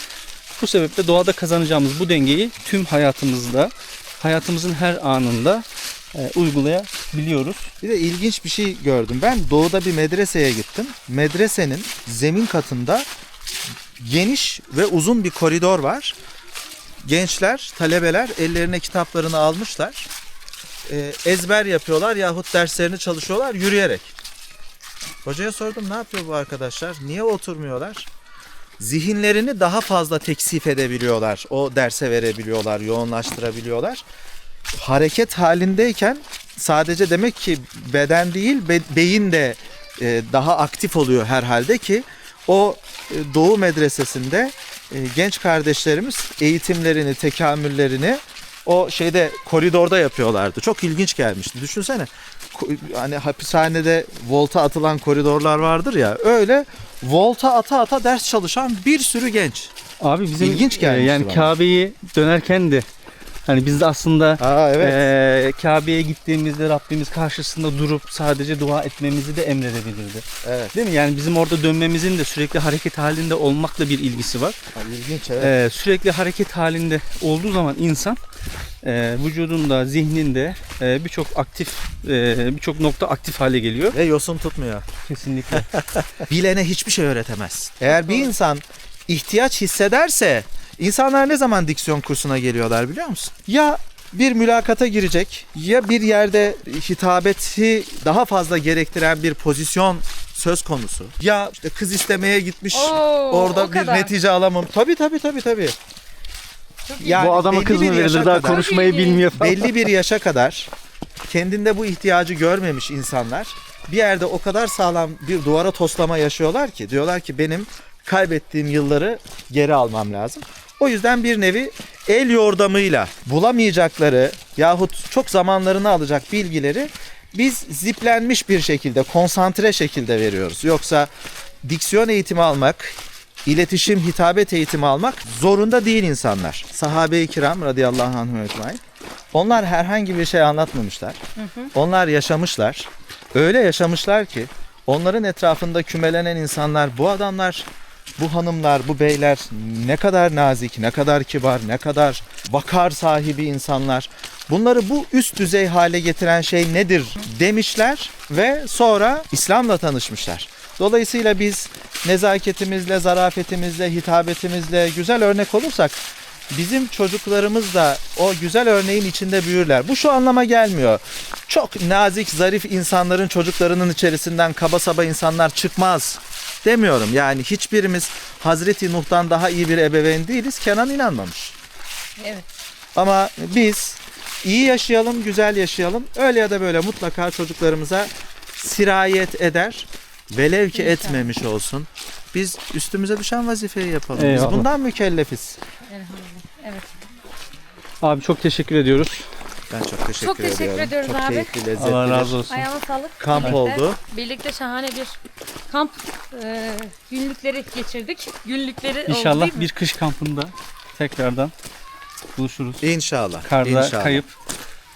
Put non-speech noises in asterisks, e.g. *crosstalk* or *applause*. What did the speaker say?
Bu sebeple doğada kazanacağımız bu dengeyi tüm hayatımızda, hayatımızın her anında e, uygulayabiliyoruz. Bir de ilginç bir şey gördüm. Ben doğuda bir medreseye gittim. Medresenin zemin katında geniş ve uzun bir koridor var. Gençler, talebeler ellerine kitaplarını almışlar. Ee, ezber yapıyorlar yahut derslerini çalışıyorlar yürüyerek. Hocaya sordum ne yapıyor bu arkadaşlar? Niye oturmuyorlar? Zihinlerini daha fazla teksif edebiliyorlar. O derse verebiliyorlar, yoğunlaştırabiliyorlar. Hareket halindeyken sadece demek ki beden değil be- beyin de e, daha aktif oluyor herhalde ki o e, Doğu medresesinde e, genç kardeşlerimiz eğitimlerini, tekamüllerini o şeyde koridorda yapıyorlardı. Çok ilginç gelmişti. Düşünsene. Hani hapishanede volta atılan koridorlar vardır ya. Öyle volta ata ata ders çalışan bir sürü genç. Abi bizim İlginç e, gelmişti yani. Kabe'yi dönerken de hani biz de aslında Aa e, Kabe'ye gittiğimizde Rabbimiz karşısında durup sadece dua etmemizi de emredebilirdi. evet. Değil mi? Yani bizim orada dönmemizin de sürekli hareket halinde olmakla bir ilgisi var. İlginç evet. Ee, sürekli hareket halinde olduğu zaman insan e, vücudunda, zihninde e, birçok aktif, e, birçok nokta aktif hale geliyor. Ve yosun tutmuyor. Kesinlikle. *laughs* bilene hiçbir şey öğretemez. Eğer bir insan ihtiyaç hissederse insanlar ne zaman diksiyon kursuna geliyorlar biliyor musun? Ya bir mülakata girecek ya bir yerde hitabeti daha fazla gerektiren bir pozisyon söz konusu. Ya işte kız istemeye gitmiş Oo, orada o bir kadar. netice alamam. Tabii tabii tabii tabii. Yani Bu adama belli kız mı bir yaşa verilir daha kadar- konuşmayı bilmiyor falan. belli bir yaşa kadar kendinde bu ihtiyacı görmemiş insanlar bir yerde o kadar sağlam bir duvara toslama yaşıyorlar ki diyorlar ki benim kaybettiğim yılları geri almam lazım. O yüzden bir nevi el yordamıyla bulamayacakları yahut çok zamanlarını alacak bilgileri biz ziplenmiş bir şekilde, konsantre şekilde veriyoruz. Yoksa diksiyon eğitimi almak, iletişim, hitabet eğitimi almak zorunda değil insanlar. Sahabe-i kiram radıyallahu anhum ecmaîn. Onlar herhangi bir şey anlatmamışlar. Onlar yaşamışlar. Öyle yaşamışlar ki onların etrafında kümelenen insanlar bu adamlar bu hanımlar, bu beyler ne kadar nazik, ne kadar kibar, ne kadar vakar sahibi insanlar. Bunları bu üst düzey hale getiren şey nedir demişler ve sonra İslam'la tanışmışlar. Dolayısıyla biz nezaketimizle, zarafetimizle, hitabetimizle güzel örnek olursak bizim çocuklarımız da o güzel örneğin içinde büyürler. Bu şu anlama gelmiyor. Çok nazik, zarif insanların çocuklarının içerisinden kaba saba insanlar çıkmaz demiyorum. Yani hiçbirimiz Hazreti Nuh'tan daha iyi bir ebeveyn değiliz. Kenan inanmamış. Evet. Ama biz iyi yaşayalım, güzel yaşayalım. Öyle ya da böyle mutlaka çocuklarımıza sirayet eder. Velev ki etmemiş olsun. Biz üstümüze düşen vazifeyi yapalım. Eyvallah. Biz bundan mükellefiz. Evet. Abi çok teşekkür ediyoruz. Ben çok teşekkür Çok teşekkür ediyorum. ediyoruz çok abi. keyifli, lezzetli Allah razı olsun. Ayağına sağlık. kamp Birlikte- oldu. Birlikte şahane bir kamp e, günlükleri geçirdik. Günlükleri oldu İnşallah değil mi? bir kış kampında tekrardan buluşuruz. İnşallah. Karda İnşallah. kayıp